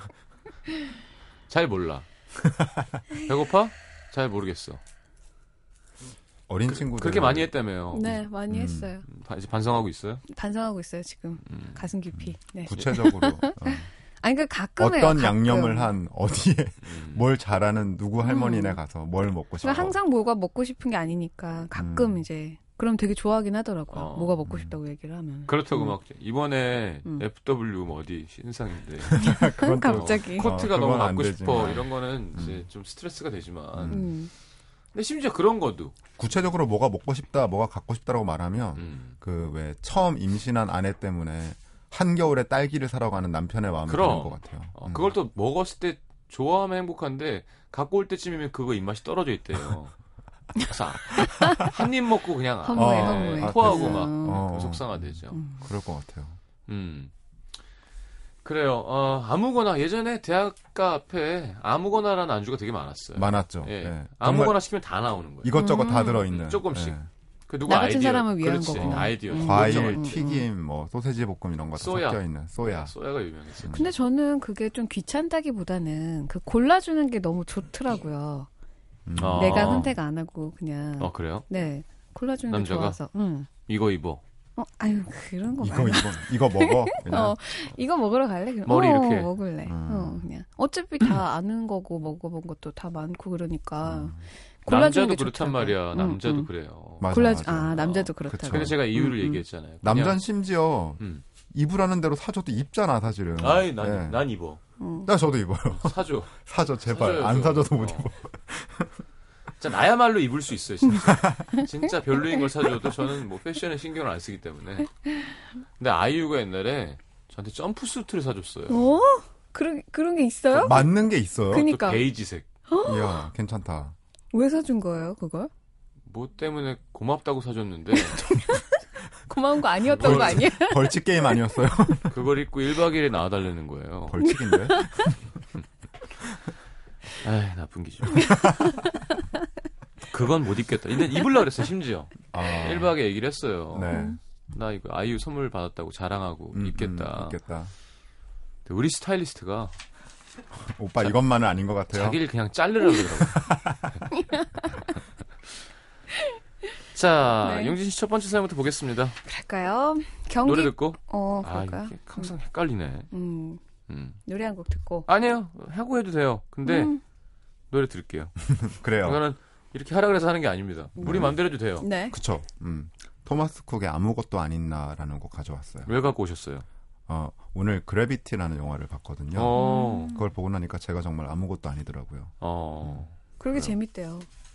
잘 몰라. 배고파? 잘 모르겠어. 어린 친구들. 그렇게 많이 했다며요. 네, 많이 음. 했어요. 음, 바- 이제 반성하고 있어요? 반성하고 있어요, 지금. 음. 가슴 깊이. 네. 구체적으로 어. 아니, 그 가끔 해요. 어떤 가끔. 양념을 한 어디에 음. 뭘 잘하는 누구 할머니네 음. 가서 뭘 먹고 싶어. 그러니까 항상 뭐가 먹고 싶은 게 아니니까 가끔 음. 이제 그럼 되게 좋아하긴 하더라고요. 어. 뭐가 먹고 음. 싶다고 얘기를 하면. 그렇다고 막 이번에 음. FW 뭐 어디 신상인데 그건 또 갑자기. 코트가 어, 너무 그건 안 갖고 싶어 되지만. 이런 거는 이제 음. 좀 스트레스가 되지만 음. 음. 근데 심지어 그런 거도 구체적으로 뭐가 먹고 싶다, 뭐가 갖고 싶다라고 말하면 음. 그 왜 처음 임신한 아내 때문에 한겨울에 딸기를 사러 가는 남편의 마음이 그럼. 드는 것 같아요. 어, 음. 그걸 또 먹었을 때 좋아하면 행복한데 갖고 올 때쯤이면 그거 입맛이 떨어져 있대요. 그래서 한 입 먹고 그냥 아, 허무해, 네, 허무해. 토하고 음. 막 어, 속상하대죠. 음. 그럴 것 같아요. 음. 그래요. 어, 아무거나 예전에 대학가 앞에 아무거나라는 안주가 되게 많았어요. 많았죠. 예. 예. 정말 아무거나 시키면 다 나오는 거예요. 이것저것 다 음. 들어있는. 조금씩. 예. 그 누구 나 같은 아이디어. 사람을 위한 그렇지, 거고. 아이디어. 음. 과일, 결정을. 튀김, 뭐 소세지 볶음 이런 거 다 쏘야. 섞여 있는 쏘야. 소야가 유명했어요. 근데 저는 그게 좀 귀찮다기보다는 그 골라주는 게 너무 좋더라고요. 음. 아. 내가 선택 안 하고 그냥 어 그래요? 네 골라주는 남자가? 게 좋아서. 응. 이거 입어. 어 아유 그런 거 이거 말고 이거 이거 먹어. 그냥. 어, 이거 먹으러 갈래? 그럼 머리 어, 이렇게. 먹을래. 음. 어, 그냥 어차피 다 아는 거고 먹어본 것도 다 많고 그러니까 음. 남자도 골라주는 게 그렇단 좋더라고요. 말이야. 음, 남자도 음. 그래요. 맞아, 골라주 맞아. 아 남자도 그렇다고. 근데 제가 이유를 음, 음. 얘기했잖아요. 남자는 심지어 그냥, 음. 입으라는 대로 사줘도 입잖아 사실은. 아이 난, 예. 난 입어. 음. 나 저도 입어요. 사줘. 사줘 제발 사줘야죠. 안 사줘도 못 어. 입어. 진짜 나야말로 입을 수 있어요, 진짜. 진짜 별로인 걸 사줘도 저는 뭐 패션에 신경을 안 쓰기 때문에. 근데 아이유가 옛날에 저한테 점프수트를 사줬어요. 그 어 그런 그런 게 있어요? 맞는 게 있어요. 그니- 또 그러니까. 베이지색. 이야 괜찮다. 왜 사준 거예요 그걸? 뭐 때문에 고맙다고 사줬는데 고마운 거 아니었던 뭘- 거 아니야? 벌칙 게임 아니었어요? 그걸 입고 1박 2일에 나와달라는 거예요. 벌칙인데. 에이 나쁜 기준. 그건 못 입겠다. 근데 입을라 그랬어 요 심지어. 아. 1박에 얘기를 했어요. 음, 네. 나 이거 아이유 선물 받았다고 자랑하고 음, 입겠다. 음, 입겠다. 근데 우리 스타일리스트가 오빠 이것만은 아닌 것 같아요. 자기를 그냥 자르라고 그러더라고. 자, 네. 영진 씨 첫 번째 사연부터 보겠습니다. 갈까요? 경기 노래 듣고. 어 아, 그럴까요? 이게 항상 헷갈리네. 음 음. 노래 한 곡 듣고. 아니에요. 하고 해도 돼요. 근데 음, 노래 들을게요. 그래요. 이거는 이렇게 하라 그래서 하는 게 아닙니다. 우리 마음대로 해도 돼요. 네. 그쵸. 음. 토마스 쿡의 아무것도 아닌 나라는 곡 가져왔어요. 왜 갖고 오셨어요? 어, 오늘 그래비티라는 영화를 봤거든요. 어, 음. 그걸 보고 나니까 제가 정말 아무것도 아니더라고요. 어, 그러게 재밌대요.